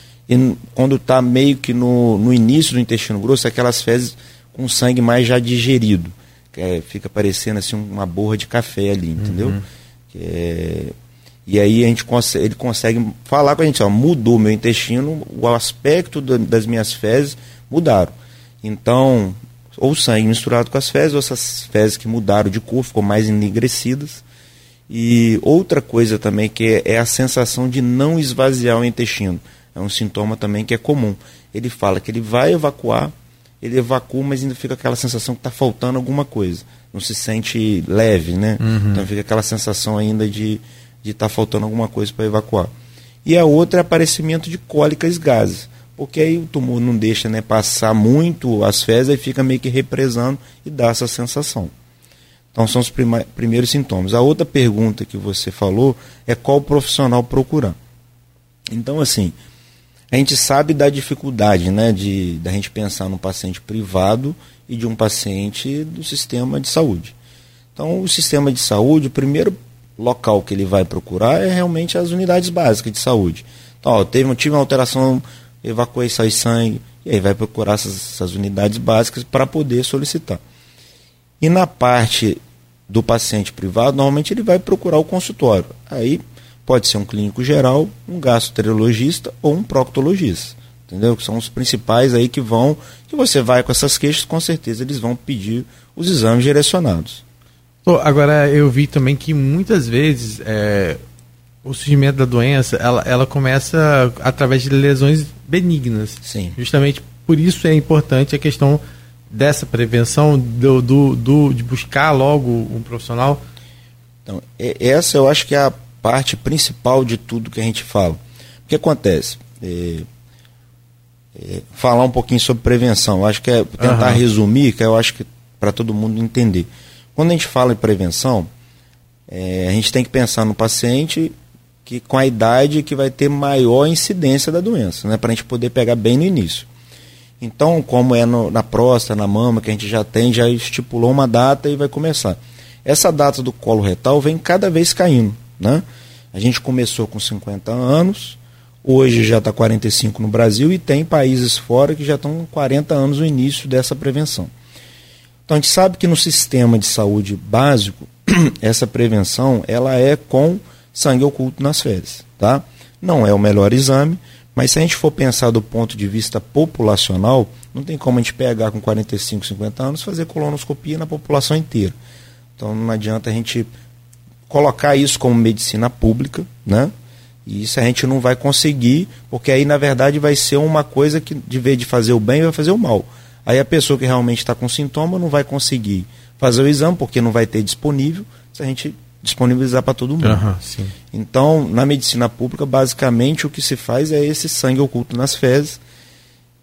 E quando está meio que no, no início do intestino grosso, aquelas fezes com sangue mais já digerido. É, fica parecendo assim uma borra de café ali, entendeu? Uhum. É, e aí a gente consegue, ele consegue falar com a gente, ó, mudou meu intestino, o aspecto do, das minhas fezes mudaram. Então, ou sangue misturado com as fezes, ou essas fezes que mudaram de cor, ficou mais enegrecidas. E outra coisa também que é, é a sensação de não esvaziar o intestino. É um sintoma também que é comum. Ele fala que ele vai evacuar, ele evacua, mas ainda fica aquela sensação que está faltando alguma coisa. Não se sente leve, né? Uhum. Então fica aquela sensação ainda de estar tá faltando alguma coisa para evacuar. E a outra é aparecimento de cólicas gases porque aí o tumor não deixa né, passar muito as fezes e fica meio que represando e dá essa sensação. Então são os primeiros sintomas. A outra pergunta que você falou é qual profissional procurar. Então assim, a gente sabe da dificuldade né, de da gente pensar num paciente privado e de um paciente do sistema de saúde. Então o sistema de saúde, o primeiro local que ele vai procurar é realmente as unidades básicas de saúde. Então, ó, teve, tive uma alteração evacuei, sai sangue, e aí vai procurar essas, essas unidades básicas para poder solicitar. E na parte do paciente privado, normalmente ele vai procurar o consultório. Aí pode ser um clínico geral, um gastroenterologista ou um proctologista. Entendeu? Que são os principais aí que vão, que você vai com essas queixas, com certeza eles vão pedir os exames direcionados. Agora eu vi também que muitas vezes é, o surgimento da doença, ela, ela começa através de lesões benignas. Sim. Justamente por isso é importante a questão dessa prevenção, do, do, do, de buscar logo um profissional. Então, essa eu acho que é a parte principal de tudo que a gente fala. O que acontece? É, é, falar um pouquinho sobre prevenção. Eu acho que é tentar uhum. resumir, que eu acho que para todo mundo entender. Quando a gente fala em prevenção, é, a gente tem que pensar no paciente que com a idade que vai ter maior incidência da doença, né, para a gente poder pegar bem no início. Então, como é no, na próstata, na mama, que a gente já tem, já estipulou uma data e vai começar. Essa data do colo retal vem cada vez caindo. Né? A gente começou com 50 anos, hoje já está 45 no Brasil e tem países fora que já estão com 40 anos no início dessa prevenção. Então a gente sabe que no sistema de saúde básico, essa prevenção ela é com sangue oculto nas fezes. Tá? Não é o melhor exame, mas se a gente for pensar do ponto de vista populacional, não tem como a gente pegar com 45, 50 anos fazer colonoscopia na população inteira. Então não adianta a gente colocar isso como medicina pública, né? E isso a gente não vai conseguir, porque aí na verdade vai ser uma coisa que, de vez de fazer o bem, vai fazer o mal. Aí a pessoa que realmente está com sintoma não vai conseguir fazer o exame, porque não vai ter disponível, se a gente disponibilizar para todo mundo. Uhum, então, na medicina pública, basicamente o que se faz é esse sangue oculto nas fezes,